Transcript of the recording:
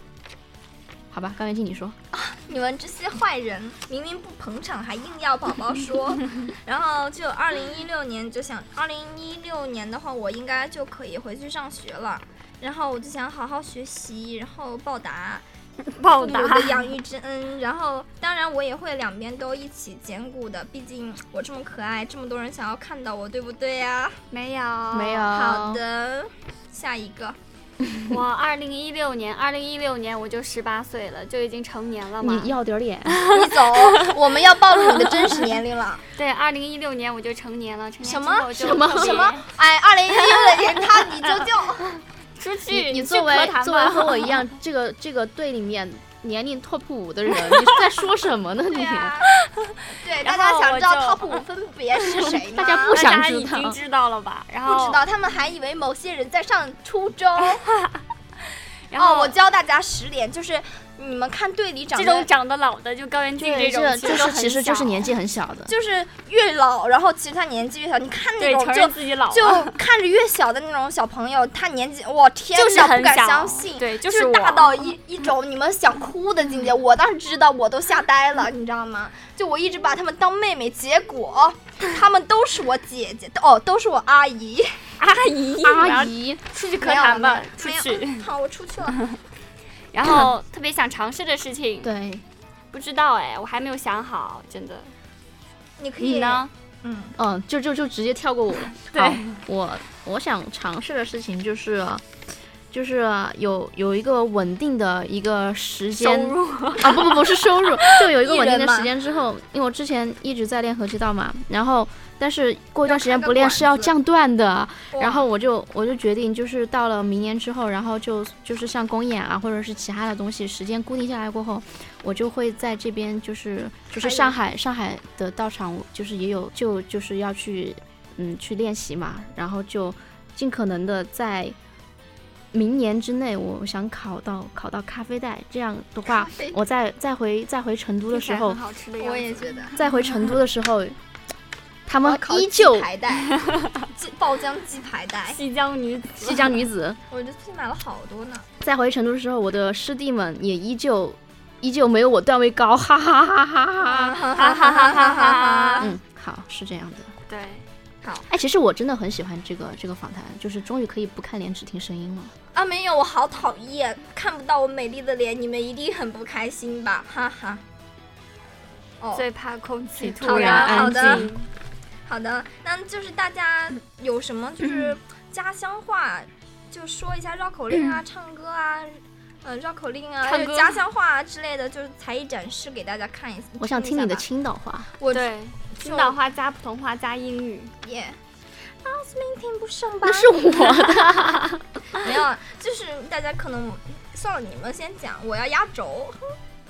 好吧，高元庆你说，你们这些坏人，明明不捧场，还硬要宝宝 说。然后就二零一六年就想，二零一六年的话，我应该就可以回去上学了。然后我就想好好学习，然后报答报父答母的养育之恩。然后当然我也会两边都一起兼顾的，毕竟我这么可爱，这么多人想要看到我，对不对呀、没有没有，好，的，下一个，我二零一六年，二零一六年我就十八岁了，就已经成年了嘛你。要点儿脸， 你走，我们要暴露你的真实年龄了。对，二零一六年我就成年了，成年什之么后就什么特别 什么？哎，二零一六年他你就就。出去？啊你去作为咳痰作为吧 和我一样这个这个队里面年龄 top 五 的人，你是在说什么 呢？对你啊，对，大然家后想我知道就 top 五分别是 谁吗？大家不那想大家知已道经知道了吧？然后不知道，他们还以为某些人在上初中。然后哦、我教大家十点，就是你们看队里长这得种长得老的，就高原对剧种，这就都是很其实就是小啊年纪很小的，就是越老，然后其实他年纪越小，你看那对种承认就。自己老啊就了看着越小的那种小朋友，他年纪，我天就是哪，很不敢小相信，对就就是我大到一一种你们想哭的境界。我当时知道，我都吓呆了，你知道吗？就我一直把他们当妹妹，结果他们都是我姐姐，哦，都是我阿姨。 阿姨阿姨，出去咳没有痰吧没有，出没去。有好，我出去了。然后特别想尝试的事情，对，不知道哎，我还没有想好，真的。你可以 你呢？嗯，嗯，就就就直接跳过我了。对好，我我想尝试的事情就是，就是有有一个稳定的一个时收间入啊，不不不是收入，就有一个艺稳定人的嘛时间之后，因为我之前一直在练合气道嘛，然后但是过一段时间开个不练馆是要子降段的，然哇后我就我就决定就是到了明年之后，然后就就是像公演啊或者是其他的东西，时间固定下来过后，我就会在这边就是就是开上海上海的道场，就是也有就就是要去嗯去练习嘛，然后就尽可能的在。明年之内，我想考到考到咖啡带，这样的咖，话 啡我再再回再回成都的时候很，好吃的样我子也觉得。再回成都的时 候，他我们要烤依鸡旧排带，鸡爆浆鸡排带，西江女子西江女子，我这次买了好多呢。再回成都的时候，我的师弟们也依旧依旧没有我段位高，哈哈哈哈哈 哈哈。哈哈哈哈哈嗯，好，是这样的。啊对，哎，其实我真的很喜欢这个这个访谈，就是终于可以不看脸只听声音了。啊！没有，我好讨厌，看不到我美丽的脸，你们一定很不开心吧？哈哈。哦，最怕空气突突然安安静。好的，那就是大家有什么嗯就是家乡话，就说一下绕口令啊、唱歌啊。嗯，绕口令啊，唱还有歌家乡话啊之类的，就是才艺展示给大家看一下。我想听你一下的吧青岛话，我对，青岛话加普通话加英语，耶。老子命听不上吧那？是我的。没有，就是大家可能算了，你们先讲，我要压轴。